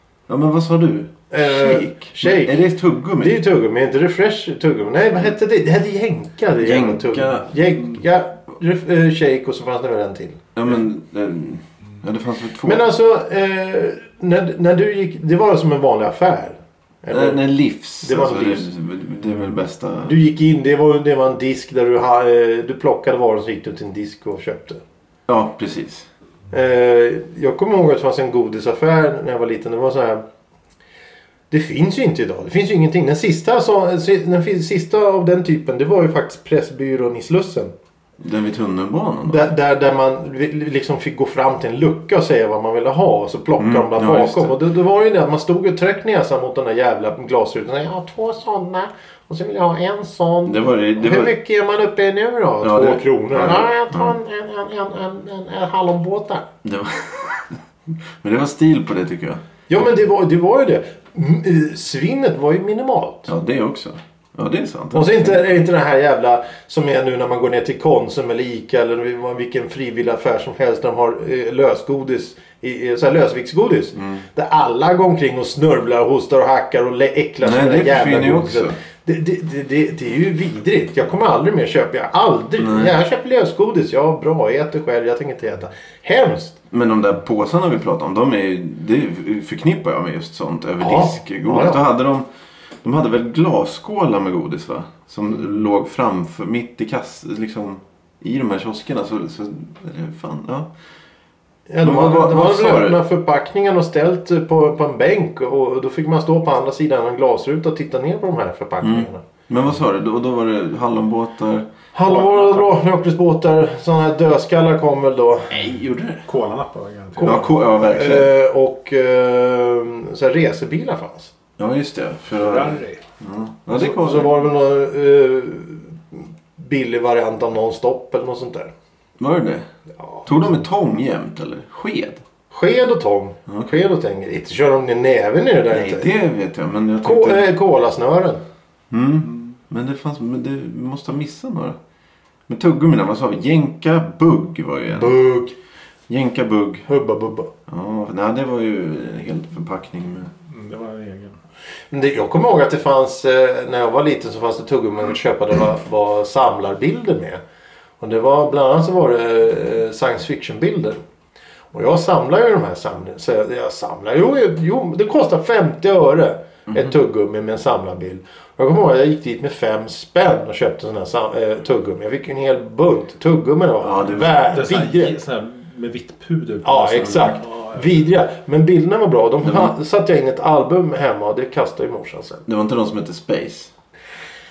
ja, men vad sa du? Eh, shake. Är det tuggummi? Det är ju tuggummi, inte refresh tuggummi. Nej, vad hette det? Det hette jänka. Det jävla Jänka. tuggummi. Jänka, ref, eh, shake och så fanns det väl en till. Ja, men... eh, Ja, det fanns väl två? Men alltså, eh, när, när du gick... Det var som en vanlig affär. Eller? Eh, Nej, nej, livs. Det var alltså, livs. Det, det är väl bästa... Du gick in, det var, det var en disk där du, ha, eh, du plockade varor så gick du till en disk och köpte. Ja, precis. Eh, jag kommer ihåg att det fanns en godisaffär när jag var liten. Det var så här. Det finns ju inte idag. Det finns ju ingenting. Den sista, så, si- den fi- sista av den typen det var ju faktiskt Pressbyrån i Slussen. Den vid tunnelbanan. då? Där, där, där man li- liksom fick gå fram till en lucka och säga vad man ville ha och så plockade Mm, de där ja, just bakom. det. Och då, då var det ju det att man stod och tryckte näsan mot den där jävla glasrutan. Jag har två sådana och så vill jag ha en sån. Det var det. det Hur var... mycket är man uppe i nu då? Ja, Två det- Mm. kronor? ja, Ja, jag tar ja. en, en, en, en, en, en, en hallonbåt där. Det var... Men det var stil på det tycker jag. Ja men det var, det var ju det. Mm, eh, Svinnet var ju minimalt. Ja, det också. Ja, det är sant. Och så inte, är inte det här jävla som är nu när man går ner till Konsum eller Ica eller vilken frivillig affär som helst. där De har eh, lösgodis. i- i- Så här lösviktsgodis. Mm. Där alla går omkring och snörvlar, hostar och hackar och lä- äcklar sig Nej, med det där jävla försvinner ju godiset. också. Det, det, det, det, det är ju vidrigt. Jag kommer aldrig mer köpa. Jag aldrig. Jag köper lösgodis. Ja, bra. Jag äter själv. Jag tänker inte äta. Hemskt. Men de där påsarna vi pratade om, de är, ju- det förknippar jag med just sånt. Ja. Överdiskgodis. Ja, ja. Då hade de, de hade väl glasskålar med godis va? Som låg framför, mitt i kass, liksom i de här kioskerna. Så, så eller fan, ja. Ja, de Vad- hade, vad- de vad hade sa väl du? öppnat förpackningen och ställt på, på en bänk och då fick man stå på andra sidan av en glasruta och titta ner på de här förpackningarna. Men vad sa du? Då, då var det hallonbåtar. Hallonvara, blåknockelsbåtar, sådana här dödskallar kom väl då. Nej, gjorde det? Kolanappar var garanterat. Ja, ko- ja, verkligen. Eh, och eh, så här resebilar fanns. Ja, just det. För, Ferrari. ja, det Och så kom. var det väl någon eh, billig variant av Nonstop eller något sånt där. Var det det? Ja. Tog de med tång jämt eller? Sked? Sked och tång. Sked och tång. Inte kör de ner näven i det där Nej, inte. det vet jag. Men jag Ko- tänkte... eh, kolasnören. Mm. Men det fanns... Men det vi måste ha missat några. Men tuggummina, vad sa vi? Jänka bugg var ju en. Bugg. Jänka bugg. Hubba bubba. Ja, nej, det var ju en hel förpackning med... Mm, det var en egen. Men Det, jag kommer ihåg att det fanns, eh, när jag var liten så fanns det tuggummi man kunde köpa där var, var samlarbilder med. Och det var, bland annat så var det eh, science fiction-bilder. Och jag samlar ju de här samlingarna. Så jag, jag samlar, jo, jo, jo, det kostar 50 öre Mhm. ett tuggummi med en samlarbild. Och Jag kommer ihåg att jag gick dit med fem spänn och köpte sådana här sam, eh, tuggummi. Jag fick ju en hel bunt tuggummi då. Ja, det var- Det är Värd, sån här- vidrigt. sån här med vitt puder på. Ja, näsan. exakt. Ja, Mm. ja. Vidriga. Men bilderna var bra. De ha, satte jag in i ett album hemma och det kastade ju morsan sen. Det var inte de som hette Space?